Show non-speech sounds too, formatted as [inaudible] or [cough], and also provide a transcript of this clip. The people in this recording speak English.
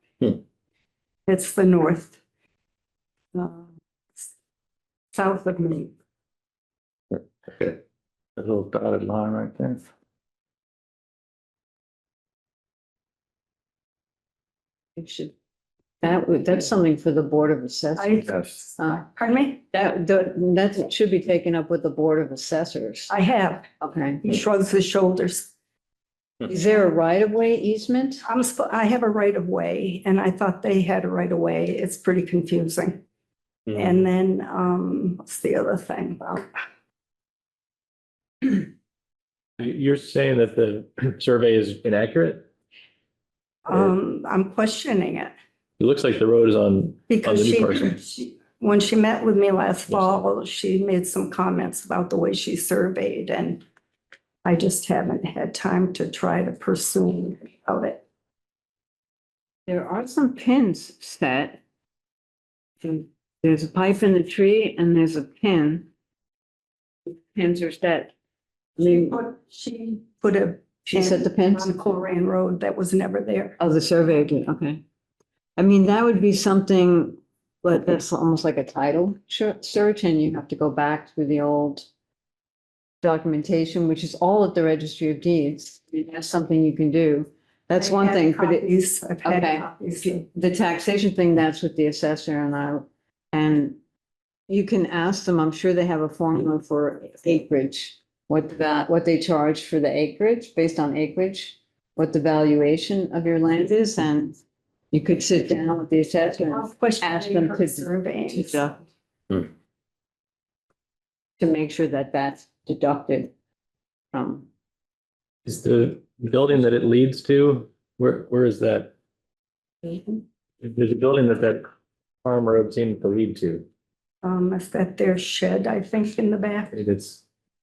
Hmm. it. It's the north. uh, s- South of me. Okay. A little dotted line right there. It should, that would, that's something for the Board of Assessors. Yes. Uh, Pardon me? That, that that should be taken up with the Board of Assessors. I have. Okay. He shrugs his shoulders. Is there a right-of-way easement? I'm, sp- I have a right of way and I thought they had a right of way. It's pretty confusing. Hmm. Mm-hmm. And then, um, what's the other thing about? You're saying that the [clears throat] survey is inaccurate? Um, I'm questioning it It looks like the road is on, because the new she, person. she, when she met with me last fall, she made some comments about the way she surveyed and I just haven't had time to try to pursue of it. There are some pins set. There's a pipe in the tree and there's a pin. Pins are set. I She mean, put, she put a. she said the pin pins On Colrain Road that was never there. of Oh, the survey, did, okay. I mean, that would be something, but that's almost like a title sh- search and you have to go back through the old documentation, which is all at the registry of deeds. I mean, That's something you can do. That's I one had thing, but it. copies. I've had Okay. copies. The taxation thing, that's with the assessor and I, and you can ask them, I'm sure they have a formula for acreage. What that, what they charge for the acreage, based on acreage, what the valuation of your land is, and you could sit down with the assessor I'll question ask them her to- surveying. to deduct. Hmm. To make sure that that's deducted from, is the building that it leads to, where, where is that? There's a building that that farm road seemed to lead to. Um, is that their shed, I think, in the back? It's.